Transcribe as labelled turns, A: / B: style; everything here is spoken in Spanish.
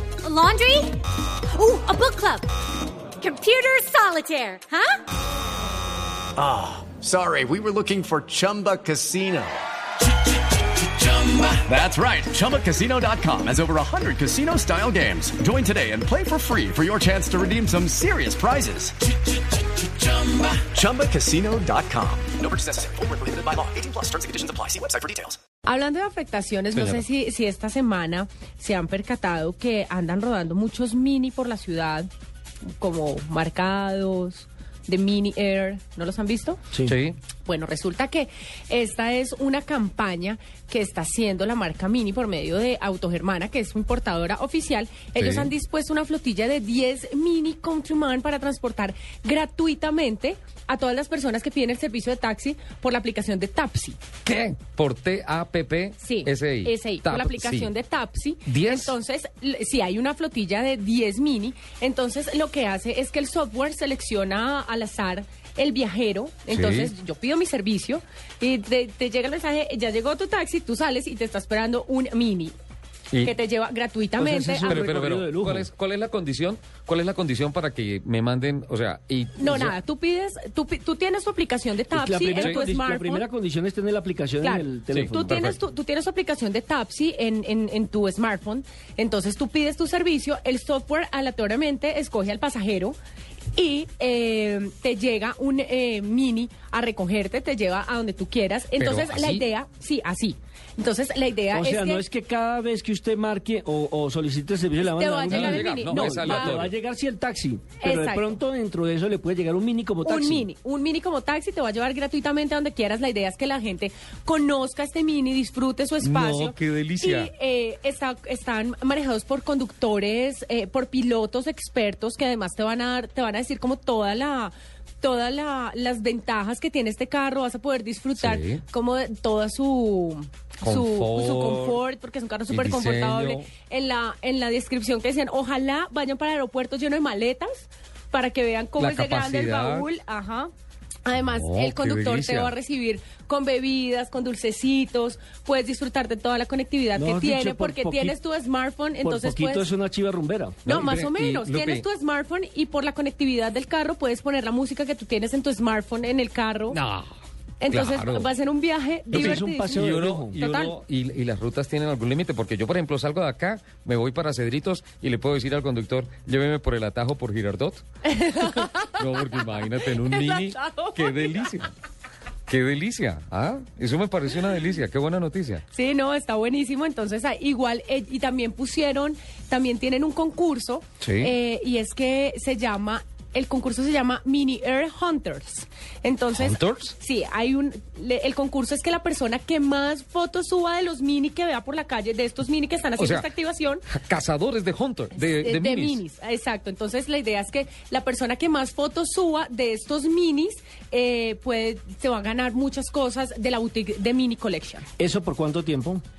A: A laundry? Ooh, a book club. Computer solitaire, huh?
B: Sorry, we were looking for Chumba Casino. That's right. ChumbaCasino.com has over 100 casino style games. Join today and play for free for your chance to redeem some serious prizes. ChumbaCasino.com. No purchase necessary. Void where prohibited by law. 18 plus terms and conditions apply. See website for details.
C: Hablando de afectaciones, no sé si, si esta semana se han percatado que andan rodando muchos mini por la ciudad, como marcados, de mini air. ¿No los han visto?
D: Sí.
C: Bueno, resulta que esta es una campaña que está haciendo la marca Mini por medio de Autogermana, que es su importadora oficial. Ellos
D: Sí.
C: han dispuesto una flotilla de 10 Mini Countryman para transportar gratuitamente a todas las personas que piden el servicio de taxi por la aplicación de Tapsi.
D: ¿Qué? Por T-A-P-P.
C: Sí,
D: S-I.
C: por la aplicación de Tapsi.
D: ¿Diez?
C: Entonces, l- sí, hay una flotilla de 10 mini. Entonces, lo que hace es que el software selecciona al azar el viajero. Entonces, yo pido mi servicio y te, te llega el mensaje, ya llegó tu taxi, tú sales y te está esperando un mini
D: Y-
C: que te lleva gratuitamente.
E: O sea, ese es
C: a-
E: un
D: Pues Pero, pero,
E: recorrido de
D: pero,
E: lujo.
D: ¿cuál es, ¿cuál es la condición? ¿Cuál es la condición para que me manden, o sea, y...
C: No,
D: o sea,
C: nada, tú pides, tú, pi- tú tienes tu aplicación de
E: La
C: Tapsi
E: primera
C: en tu
E: condi-
C: smartphone.
E: La primera condición es tener la aplicación
C: Claro.
E: en el teléfono.
C: Tú tienes,
D: Perfecto.
C: tu, tú tienes tu aplicación de Tapsi en, en, en tu smartphone, entonces tú pides tu servicio, el software aleatoriamente escoge al pasajero y eh, te llega un eh, mini a recogerte, te lleva a donde tú quieras. Entonces la
D: así?
C: idea, sí, así. Entonces la idea
E: O
C: es
E: sea,
C: que
E: no es que cada vez que usted marque o, o solicite el servicio le van
C: te
E: a
C: va a
E: dar un
C: llegar
D: no
C: el
D: llega,
C: mini.
D: no,
E: No,
D: es
E: va-
D: aleatorio.
E: va a llegar sí el taxi, pero de
C: Exacto.
E: pronto dentro de eso le puede llegar un mini como taxi.
C: Un mini, un mini como taxi te va a llevar gratuitamente a donde quieras. La idea es que la gente conozca este mini, disfrute su espacio.
D: No, qué delicia.
C: Y eh, está- están manejados por conductores, eh, por pilotos expertos que además te van a dar, te van a decir como toda la todas la- las ventajas que tiene este carro, vas a poder disfrutar
D: Sí.
C: como de toda su su- su,
D: Confort.
C: confort, porque es un carro
D: El
C: súper confortable.
D: diseño.
C: En la, en la descripción que decían, ojalá vayan para aeropuertos lleno de maletas para que vean cómo
D: La
C: es de grande el
D: capacidad.
C: baúl. Ajá. Además,
D: Oh,
C: el
D: qué
C: conductor te
D: delicia.
C: va a recibir con bebidas, con dulcecitos, puedes disfrutar de toda la conectividad Ah, que
E: Mejor dicho,
C: tiene
E: por
C: porque
E: poqui-
C: tienes tu smartphone,
E: Por
C: entonces
E: poquito
C: puedes...
E: es una chiva rumbera.
C: No,
D: No, y
C: más
D: ve-
C: o
D: y,
C: menos.
D: Lupe-
C: Tienes tu smartphone y por la conectividad del carro puedes poner la música que tú tienes en tu smartphone en el carro.
D: No.
C: Entonces
D: claro.
C: va a ser un viaje
E: Lo que es
C: divertido.
E: un paseo
D: Y,
E: de
D: uno,
E: lujo.
D: y, uno-
C: Total.
D: y- y las rutas tienen algún límite, porque yo, por ejemplo, salgo de acá, me voy para Cedritos y le puedo decir al conductor, lléveme por el atajo por Girardot. no, porque imagínate en un
C: El
D: mini.
C: atajo.
D: ¡Qué delicia! ¡Qué delicia! ¿Ah? Eso me parece una delicia, qué buena noticia.
C: Sí, no, está buenísimo. Entonces, ah, igual, eh, y también pusieron, también tienen un concurso.
D: Sí.
C: eh, y es que se llama, el concurso se llama Mini Air Hunters. Entonces.
D: ¿Hunters?
C: Sí, hay un. le- el concurso es que la persona que más fotos suba de los mini que vea por la calle, de estos mini que están haciendo
D: sea,
C: esta activación. eh,
D: Cazadores de Hunter, de, de minis.
C: Exacto. Entonces, la idea es que la persona que más fotos suba de estos minis eh, puede, se va a ganar muchas cosas de la boutique de Mini Collection.
E: ¿Eso por cuánto tiempo?